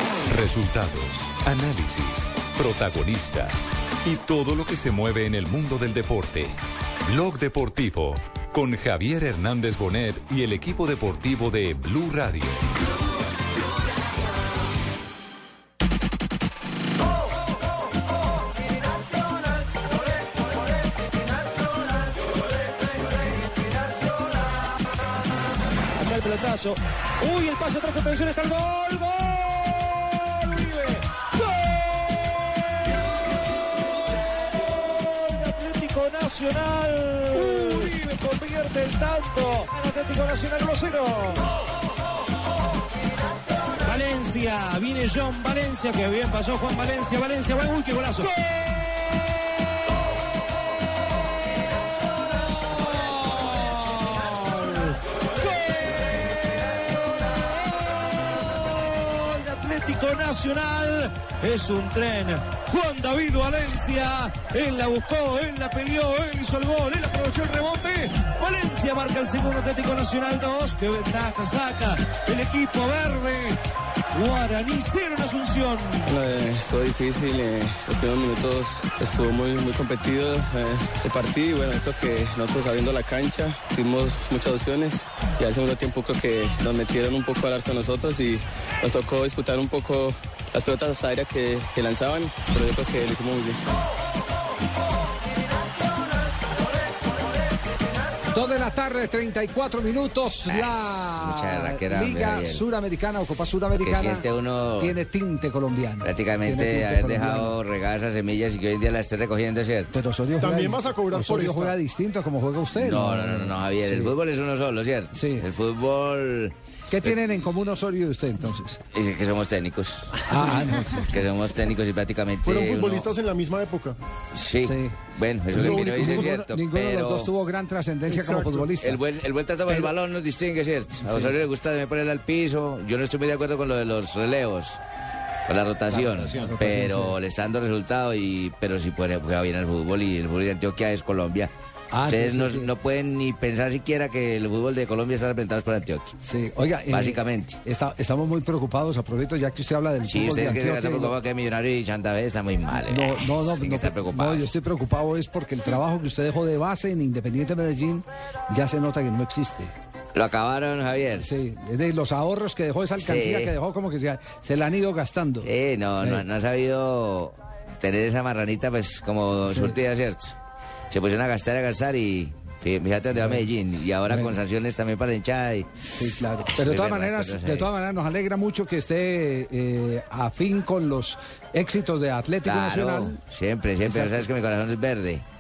Resultados, análisis, protagonistas y todo lo que se mueve en el mundo del deporte. Blog Deportivo con Javier Hernández Bonet y el equipo deportivo de Blue Radio. Acá el pelotazo. Uy, el pase atrás en previsión está el gol. ¡Gol! Uribe. ¡Gol! de Atlético Nacional. Uribe convierte el tanto. El Atlético Nacional 1-0. Valencia, viene John Valencia, que bien pasó Juan Valencia, Valencia, va, uy, qué golazo. gol de Atlético Nacional. Es un tren. Juan David Valencia. Él la buscó, él la peleó, él hizo el gol, él aprovechó el rebote. Valencia marca el segundo Atlético Nacional 2. Qué ventaja saca el equipo verde. Guaraní cero en Asunción. Eh, Estuvo difícil, eh, los primeros minutos estuvo muy, muy competido eh, el partido y bueno, creo que nosotros abriendo la cancha tuvimos muchas opciones y al segundo tiempo creo que nos metieron un poco al arco nosotros y nos tocó disputar un poco las pelotas aéreas que, que lanzaban, pero yo creo que lo hicimos muy bien. Dos de la tarde, 34 minutos. mucha La raquera, hombre, Ah, Liga Javier. Suramericana o Copa Suramericana Que siente este uno- tiene tinte colombiano. Tiene Prácticamente tinte haber colombiano. dejado regadas esas semillas y que hoy en día las esté recogiendo, ¿cierto? Pero Osorio También juega vas a cobrar Osorio por esta. juega distinto a como juega usted. No, no, no, no, no, Javier, el fútbol es uno solo, ¿cierto? Sí. El fútbol ¿Qué tienen en común Osorio y usted entonces? es que somos técnicos, Ah, no sé. que somos técnicos y prácticamente Fueron uno- futbolistas en la misma época. Sí. Sí. Bueno, eso que Lo Miro único, dice es ninguno- cierto, Ninguno de los pero dos tuvo gran trascendencia como Exacto. futbolista. el buen el buen trato con el Pero- balón nos distingue, ¿cierto? A Osorio le gusta de ponerla al piso. Yo no estoy muy de acuerdo con lo de los relevos. Con la rotación, pero le está dando resultado y pero si puede juega bien al fútbol y el fútbol de Antioquia es Colombia. Ah, Ustedes sí, sí, no, sí. no pueden ni pensar siquiera que el fútbol de Colombia está representado por Antioquia. Sí, oiga, eh, Básicamente. está- estamos muy preocupados, aprovecho, ya que usted habla del Sí, fútbol de ustedes que se Antioquia, están preocupados que Millonario y Santa Fe está muy mal. No, eh, no, no, tienen que no, estar preocupados. no, yo estoy preocupado es porque el trabajo que usted dejó de base en Independiente Medellín ya se nota que no existe. Lo acabaron, Javier. Sí, es de los ahorros que dejó esa alcancía Sí. que dejó como que se, se la han ido gastando. Sí, no, no, Eh. no han sabido tener esa marranita, pues, como surtida, ¿cierto? Se pusieron a gastar, a gastar y fí- fíjate dónde va Medellín. Y ahora con sanciones también para la hinchada. Y... Sí, claro. Ay, Pero de sí, todas verdad, maneras, cosas de ahí. todas maneras nos alegra mucho que esté eh, afín con los éxitos de Atlético Claro, Nacional. siempre, siempre. Exacto. ¿Ah, Sabes que mi corazón es verde.